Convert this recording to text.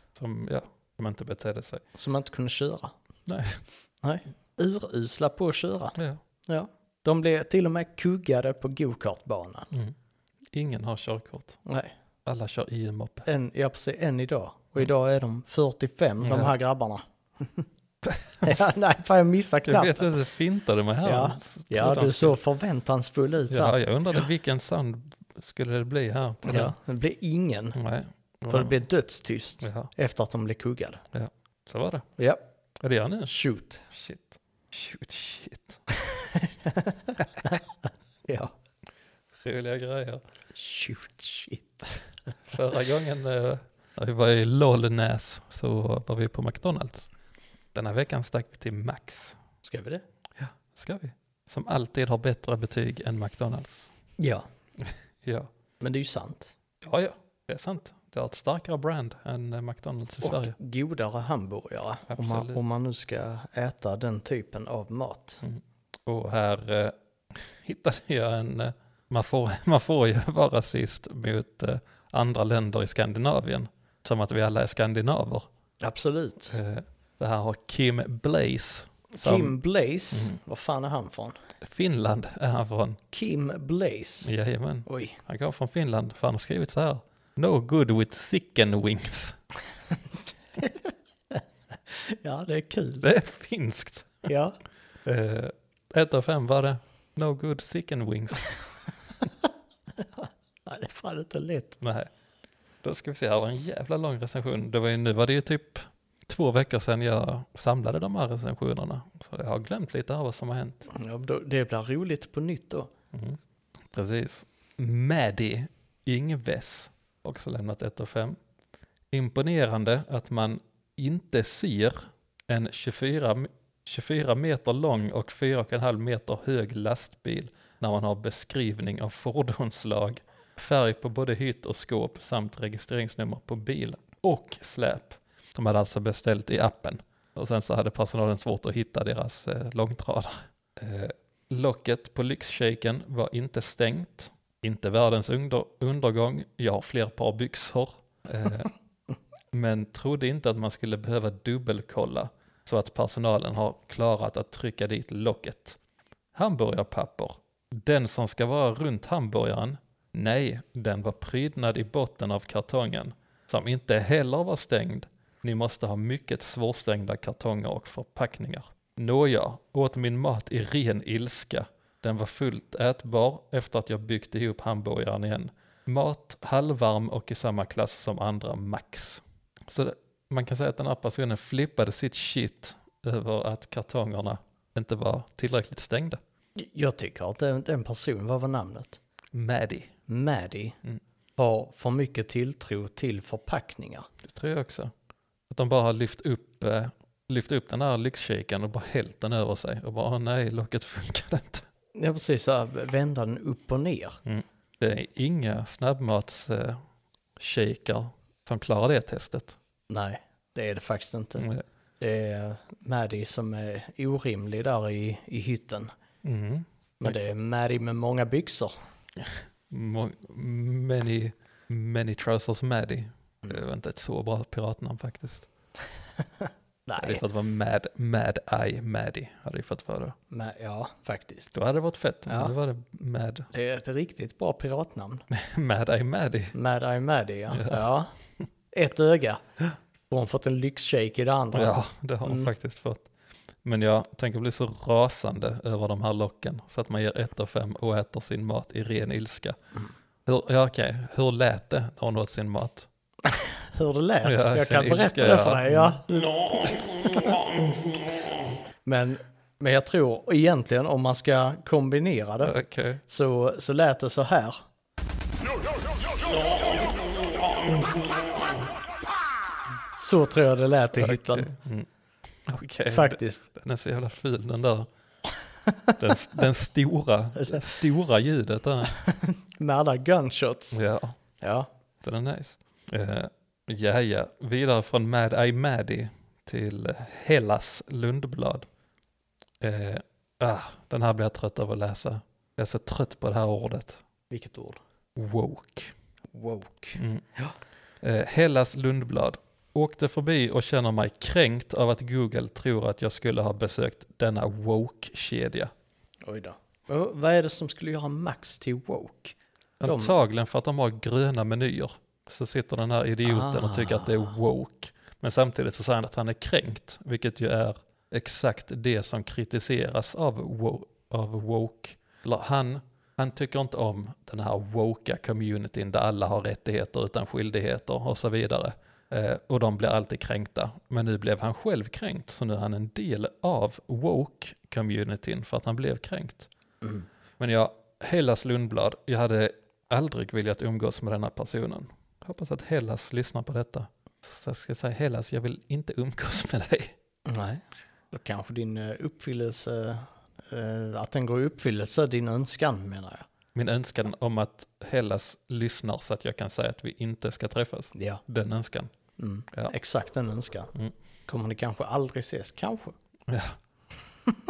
Som, ja, som inte betedde sig. Som man inte kunde köra. Nej. Nej. Urusla på att köra. Ja. Ja. De blev till och med kuggade på gokartbanan. Mm. Ingen har körkort. Nej. Alla kör i en moppe. En, ja, precis, än idag. Och idag är de 45, de Mm. Ja. här grabbarna. ja, nej, fan jag missade Jag knappt. vet inte, det fintade mig här. Ja. Han s- Ja, trodde han du skulle- såg förväntansfull ut Ja, här. jag undrade vilken sound skulle det bli här. till Ja, det blev ingen, den? Nej. för det blev dödstyst Ja, efter att de blev kuggade. så var det. Ja, Är det jag nu? shoot. Shit. Shoot, shit. Ja, Roliga grejer. shoot, shit. Förra gången eh, när vi var i Lollnäs så var vi på McDonalds. Den här veckan stack vi till Max. Ska vi det? Ska vi? Som alltid har bättre betyg än McDonalds. Ja, Ja, men det är ju sant. ja, ja. det är sant. Det har ett starkare brand än eh, McDonalds i Och Sverige. godare hamburgare, om man, Absolut. om man nu ska äta den typen av mat. Och här eh, hittade jag en... Eh, man, får, man får ju vara rasist mot eh, andra länder i Skandinavien. Som att vi alla är skandinaver. Absolut. Eh, det här har Kim Blaze. Som Kim Blaze, Mm. var fan är han från? Finland är han från. Kim Blaze. Jajamän. Oj, Han kom från Finland för han har skrivit så här. No good with chicken wings. ja det är kul. Det är finskt. Ja, Eh, Ett av fem var det. No good chicken wings. Nej, det är fan inte lätt. Nej. Då ska vi se, här var en jävla lång recension. Det var ju, nu var det ju typ två veckor sedan jag samlade de här recensionerna. Så jag har glömt lite här vad som har hänt. Ja, då- det blir roligt på nytt då. Mm. Precis. Maddy Ingves, också lämnat 1 av 5. Imponerande att man inte ser en 24, m- 24 meter lång och 4,5 meter hög lastbil när man har beskrivning av fordonslag, färg på både hytt och skåp samt registreringsnummer på bil och släp. De hade alltså beställt i appen och sen så hade personalen svårt att hitta deras eh, långtradare. Eh, Locket på lyxshaken var inte stängt. Inte världens under- undergång. Jag har fler par byxor. Eh, men trodde inte att man skulle behöva dubbelkolla så att personalen har klarat att trycka dit locket. Hamburgarpapper. Den som ska vara runt hamburgaren? Nej, den var prydnad i botten av kartongen som inte heller var stängd. Ni måste ha mycket svårstängda kartonger och förpackningar. Nåja, åt min mat i ren ilska. Den var fullt ätbar efter att jag byggt ihop hamburgaren igen. Mat, halvvarm och i samma klass som andra max. Så det, man kan säga att den här personen flippade sitt shit över att kartongerna inte var tillräckligt stängda. Jag tycker att den, den personen, vad var namnet? Maddie, Maddie, Mm. har för mycket tilltro till förpackningar. det tror jag också. Att de bara har lyft upp, eh, lyft upp den här lyxkikaren och bara hällt den över sig och bara "Åh nej, locket funkade inte. Ja, precis så här, vända den upp och ner. Det är inga snabbmatskikar som klarar det testet. Nej, det är det faktiskt inte. Mm. Det är Maddie som är orimlig där i, i hytten. Mm. Men det är Maddie med många byxor. Mo- Many, many trousers Maddy. Det var inte ett så bra piratnamn faktiskt. Det hade ju Nej, fått vara Mad, Mad Eye Maddy. Hade ju fått vara det. men, ja faktiskt. Då hade det varit fett. Ja. Men nu var det Mad, Det är ett riktigt bra piratnamn. Mad Eye Maddy. Mad Eye Maddie, ja. ja. Ett öga. Och hon fått en lyxshake i det andra. Ja, det har hon Mm. faktiskt fått. Men jag tänker bli så rasande över de här locken så att man ger 1 av 5 och äter sin mat i ren ilska. Hur, ja, okej, hur lät det när hon åt sin mat? Hur det lät. Ja, jag sen kan berätta ilska, det ja. för dig. Ja. men, men jag tror egentligen om man ska kombinera det Okej, så, så lät det så här. Så tror jag det lät i hytten. okej. Faktiskt. Den är så jävla ful den där. Den, den stora, det stora ljudet där. Med alla gunshots. Ja, Ja. den är nice. Eh, ja, ja. Vidare från Mad Eye Maddy till Hellas Lundblad. Eh, ah, den här blir jag trött av att läsa. Jag är så trött på det här ordet. Vilket ord? Woke. Woke. Mm. Eh, Hellas Lundblad. Åkte förbi och känner mig kränkt av att Google tror att jag skulle ha besökt denna woke-kedja. Oj då. Och Vad är det som skulle göra Max till woke? De- Antagligen för att de har gröna menyer. Så sitter den här idioten och tycker att det är woke. Men samtidigt så säger han att han är kränkt, vilket ju är exakt det som kritiseras av, wo- av woke. Eller Han, han tycker inte om den här woka communityn där alla har rättigheter utan skyldigheter och så vidare. Eh, och de blir alltid kränkta. Men nu blev han själv kränkt, så nu är han en del av woke-communityn för att han blev kränkt. Men jag, Hellas Lundblad, jag hade aldrig velat umgås med denna personen. Jag hoppas att Hellas lyssnar på detta. Så jag ska säga Hellas, jag vill inte umgås med dig. Nej. Då kanske din eh, uppfyllelse, eh, att den går i uppfyllelse, din önskan menar jag. Min önskan om att Hellas lyssnar så att jag kan säga att vi inte ska träffas. Ja. Den önskan. Mm. Ja. Exakt den önskan. Mm. Kommer ni kanske aldrig ses, kanske. Ja.